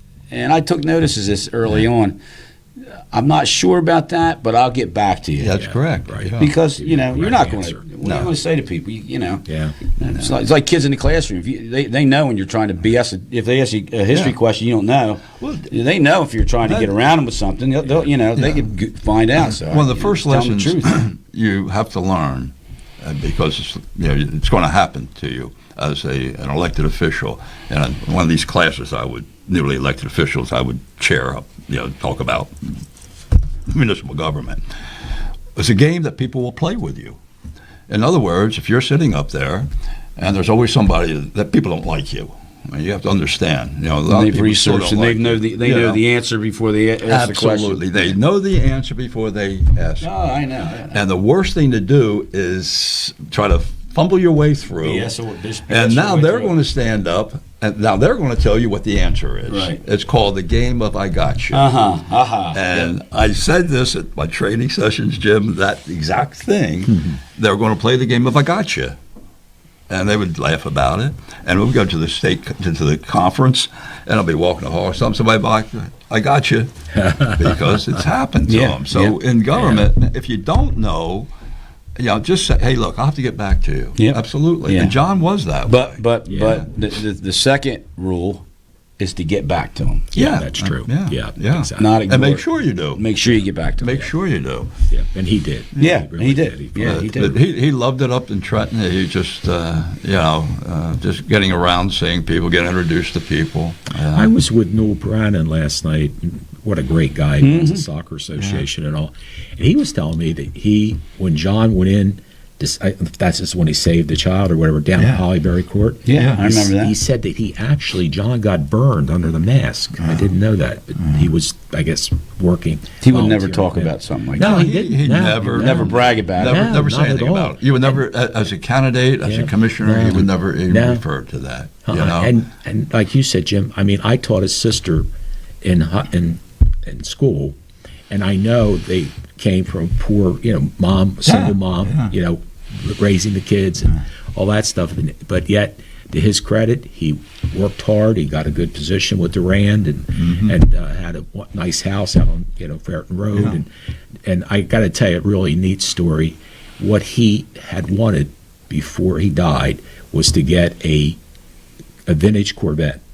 and I took notice of this early on. I'm not sure about that, but I'll get back to you. That's Yeah, correct. right. Yeah. Because Give you you know the you're right not going to. answer. What are you going to say to people? You, you know, Yeah. It's, like, it's like kids in the classroom. If you, they they know when you're trying to BS. a- If they ask you a history Yeah. question, you don't know. Well, they know if you're trying to that- get around them with something. They'll, they'll, you know, they can g- find out. So One of the you first tell 'em lessons The truth. you have to learn, uh, because it's, you know it's going to happen to you as a an elected official. And in one of these classes, I would newly elected officials, I would chair up, you know, talk about municipal government. It's a game that people will play with you. In other words, if you're sitting up there, and there's always somebody that people don't like you. I mean, you have to understand. You know, a lot of they've people still researched don't and like they know you, the they you know know. the answer before they ask the Absolutely, question. they know the answer before they ask. No, I know. I know. And the worst thing to do is try to fumble your way through. BS or bish- and BS now your way they're through. going to stand up, and now they're going to tell you what the answer is. Right. It's called the game of I got you. Uh huh. Uh huh. And I said this at my training sessions, Jim, that exact thing. Mm-hmm. They were going to play the game of I gotcha. And they would laugh about it. And we'd go to the state, to the conference, and I'll be walking the hall or something. Somebody will be like, I got you. Because it's happened to Yeah, them. So in government, if you don't know, you know, just say, hey, look, I'll have to get back to you. Yep. Absolutely. Yeah. And John was that way. But but Yeah. but the, the the second rule is to get back to them. Yeah, that's true. Yeah. Yeah, yeah. exactly. Not And ignore. make it. sure you do. Make sure you get back to them. Make sure you do. Yeah, and he did. Yeah, really he did. Yeah, But- he did. but he, he loved it up in Trenton. He just, uh, you know, uh, just getting around, seeing people, getting introduced to people. I Uh, was with Noel Brannon last night. What a great guy! He runs the Mm-hmm. soccer association and all. And he was telling me that he, when John went in, this, I, that's just when he saved the child or whatever down Yeah. at Hollyberry Court. Yeah, I He s- remember that. He said that he actually John got burned under the mask. I didn't know that, but he was, I guess, working. Mm. He would never volunteering. talk about something like No, that. he didn't. He No, never- no. Never brag about never, it. No, never say not at anything all. about it. You would never, a- as a candidate, as Yeah. a commissioner, he No. would never even No. refer to that. Uh-uh. You know, And and like you said, Jim, I mean, I taught his sister in hu- in in school, and I know they came from poor, you know, mom, single Yeah, mom, yeah. you know, raising the kids and all that stuff. And, but yet, to his credit, he worked hard. He got a good position with Durand and and uh, had a wa- nice house out on you know Ferreton Road. Mm-hmm. Yeah. And and I got to tell you, a really neat story. What he had wanted before he died was to get a a vintage Corvette,